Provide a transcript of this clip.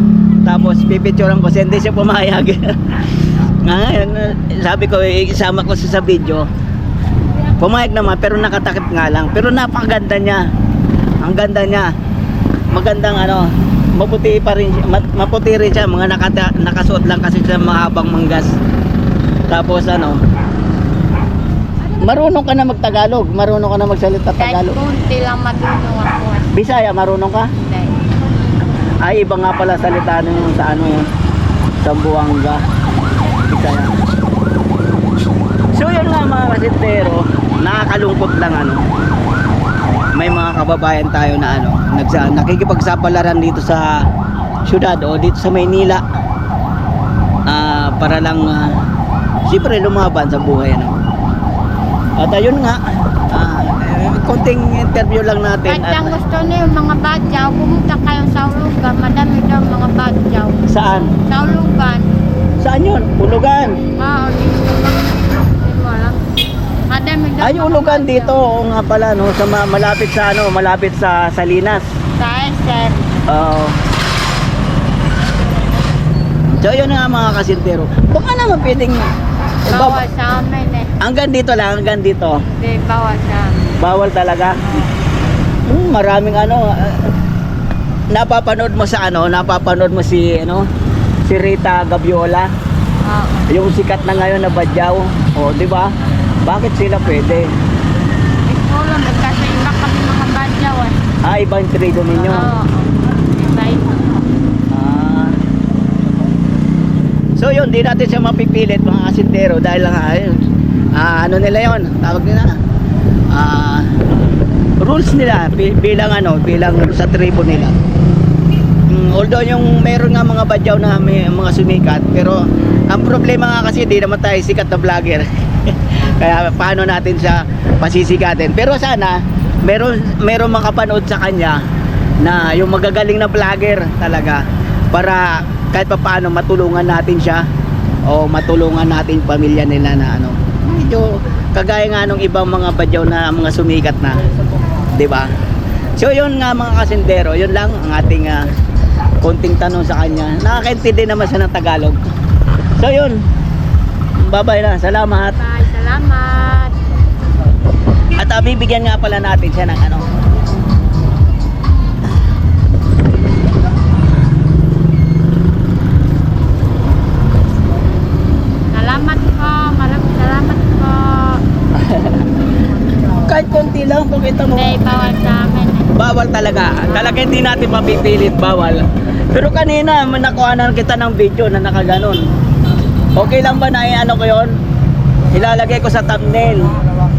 Tapos pipicturean ko hindi siya pumayag. Ngayon, sabi ko, isama ko sa video. Pumayag naman, pero nakatakip nga lang. Pero napakaganda niya. Ang ganda niya. Magandang ano, maputi pa rin Maputi rin siya. Mga nakata, nakasuot lang kasi siya mahabang manggas. Tapos ano, marunong ka na magtagalog. Marunong ka na magsalita Kahit Tagalog. kunti lang matulong ako. Bisaya, marunong ka? Hindi. Ay, iba nga pala salita nyo sa ano yun. Sa Buanga. Bisaya. So yun nga mga kasintero, nakakalungkot lang ano. May mga kababayan tayo na ano, nagsa, nakikipagsapalaran dito sa syudad o dito sa Maynila. Ah, para lang ah, siyempre lumaban sa buhay ano. At ayun nga, eh, konting interview lang natin. Kahit ang gusto niyo yung mga badyaw, pumunta kayong sa Ulugan. Madami daw mga badyaw. saan? Sa Ulugan. Saan yun? Ulugan. Oo, dito lang. Hindi mo alam. Madami daw Ay, ulugan dito, oo nga pala, no, sa ma- malapit sa ano, malapit sa Salinas. Sa SM. Oo. So, yun nga mga kasintero. Baka naman pwedeng, Bawal sa amin eh. hanggang dito lang, hanggang dito. Hindi, bawal sa amin. Bawal talaga. Hmm, maraming ano, ah, napapanood mo sa ano, napapanood mo si, ano, si Rita Gabiola. Oo. Yung sikat na ngayon na Badyaw. O, di ba? Bakit sila pwede? Eh, Kasi iba kami mga badyaw eh. Ah, ibang trigo ninyo. Oo. Iba iba. Ah. So yun, di natin siya mapipilit mga kasintero dahil lang ayun. Ah, ano nila yon tawag nila. Ah, rules nila bi- bilang ano, bilang sa tribo nila. Mm, although yung meron nga mga badyaw na may mga sumikat, pero ang problema nga kasi di naman tayo sikat na vlogger. Kaya paano natin siya pasisikatin. Pero sana meron meron makapanood sa kanya na yung magagaling na vlogger talaga para kahit pa paano matulungan natin siya o matulungan natin pamilya nila na ano. Medyo kagaya nga nung ibang mga badyaw na mga sumikat na 'di ba? So yun nga mga kasindero yun lang ang ating ah, konting tanong sa kanya. Nakakaintindi naman siya ng Tagalog. So yun bye bye na salamat Bye. Salamat. at ah, bibigyan nga pala natin siya ng ano Salamat po. Maraming salamat po. kahit konti lang kung mo Hindi, bawal sa amin bawal talaga talaga hindi natin mapipilit bawal pero kanina nakuhanan kita ng video na nakaganon okay lang ba na ano ko yon ilalagay ko sa thumbnail